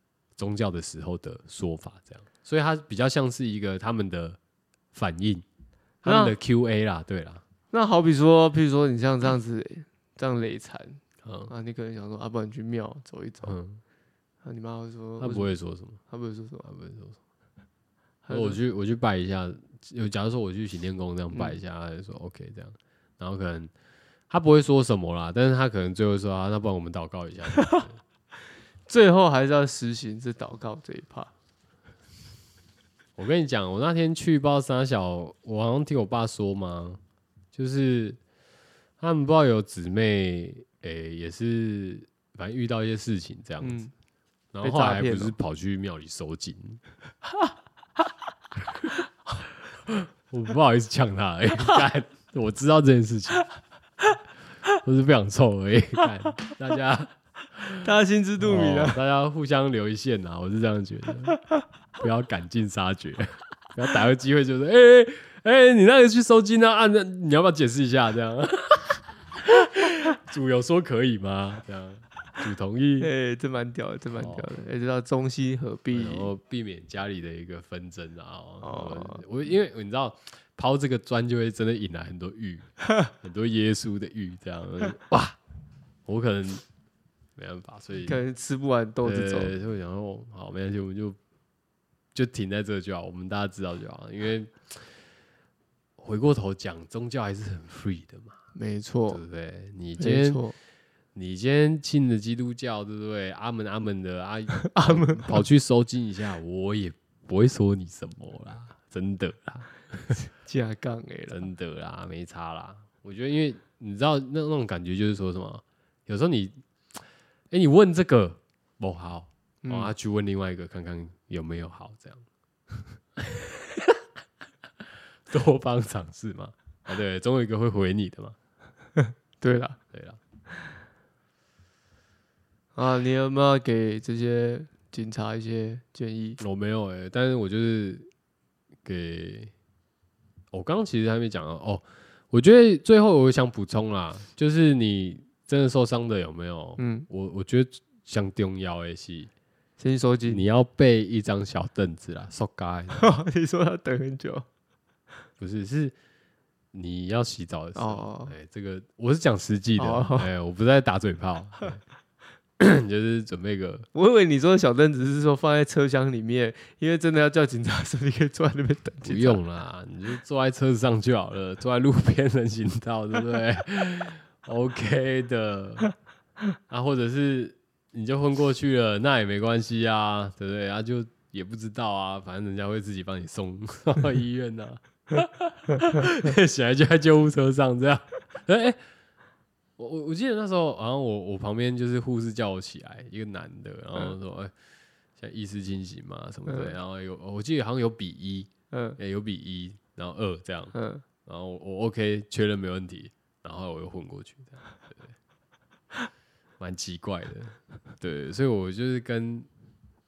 宗教的时候的说法这样，所以它比较像是一个他们的反应，他们的 Q&A 啦，对啦，那好比说，譬如说你像这样子哎这样累残嗯啊，你可能想说，啊，不然你去庙走一走。嗯，啊，你妈会说，他为什不么，会说什么，她不会说什么他，不会说什么。她然后就我说去我去拜一下，有假如说我去行天宫这样拜一下，他就说 OK 这样，然后可能他不会说什么啦，但是他可能最后说啊，那不然我们祷告一下，最后还是要实行这祷告这一趴。我跟你讲，我那天去不知道三小，我好像听我爸说嘛，就是他们不知道有姊妹，诶、也是反正遇到一些事情这样子，嗯，然后后来被诈骗不了是跑去庙里收金，我不好意思呛他、欸，干我知道这件事情，我是不想凑而已，干大家。大家心知肚明哦啊。大家互相留一线呐、我是这样觉得， 不要赶尽杀绝， 不要逮到机会就是，哎、哎、哎，你那个去收金啊，啊，那你要不要解释一下？这样， 主有说可以吗？这样，主同意，哎，这蛮屌的，这哦蛮屌的，哎，知道中西合璧然，后避免家里的一个纷争啊。哦哦，我因为你知道。抛这个砖就会真的引来很多玉，很多耶稣的玉，这样哇，我可能没办法，所以可能吃不完对兜着走。对，就会想说哦好，没关系，我们就就停在这就好，我们大家知道就好，因为回过头讲，宗教还是很 free 的嘛，没错对，不对？你今没天错，你今天信的基督教，对不对？阿门阿门的 阿阿门，跑去收金一下，我也不会说你什么啦，真的啦，架杠哎了，真的啦，没差啦。我觉得，因为你知道那那种感觉，就是说什么，有时候你，哎、你问这个不好，哦，他嗯，去问另外一个看看有没有好，这样 多方尝试嘛。啊，对，总有一个会回你的嘛。对了对了，啊，你有没有给这些警察一些建议？我没有哎、但是我就是给，我刚刚其实还没讲到哦。我觉得最后我想补充啦，就是你真的受伤的有没有？嗯，我我觉得像重要的是，先去收集。你要备一张小凳子啦，手盖 你说要等很久，不是是你要洗澡的时候。哦，哎，这个我是讲实际的，哦哎，我不是在打嘴 炮，对 就是准备个我以为你说的小凳子是说放在车厢里面，因为真的要叫警察的时候，你可以坐在那边等。不，用啦，你就坐在车子上就好了，坐在路边人行道，对不对？OK 的，啊，或者是你就昏过去了，那也没关系啊，对不对？啊，就也不知道啊，反正人家会自己帮你送到医院 呐、啊，起来就在救护车上这样，哎、哎我我我记得那时候好像我我旁边就是护士叫我起来，一个男的，然后说哎、现在意识清醒嘛什么之类，嗯然后有我记得好像有比一，嗯欸有比一，然后二这样，嗯，然后我我 OK 确认没问题，然后我又混过去，这样，对，蛮奇怪的，对，所以我就是跟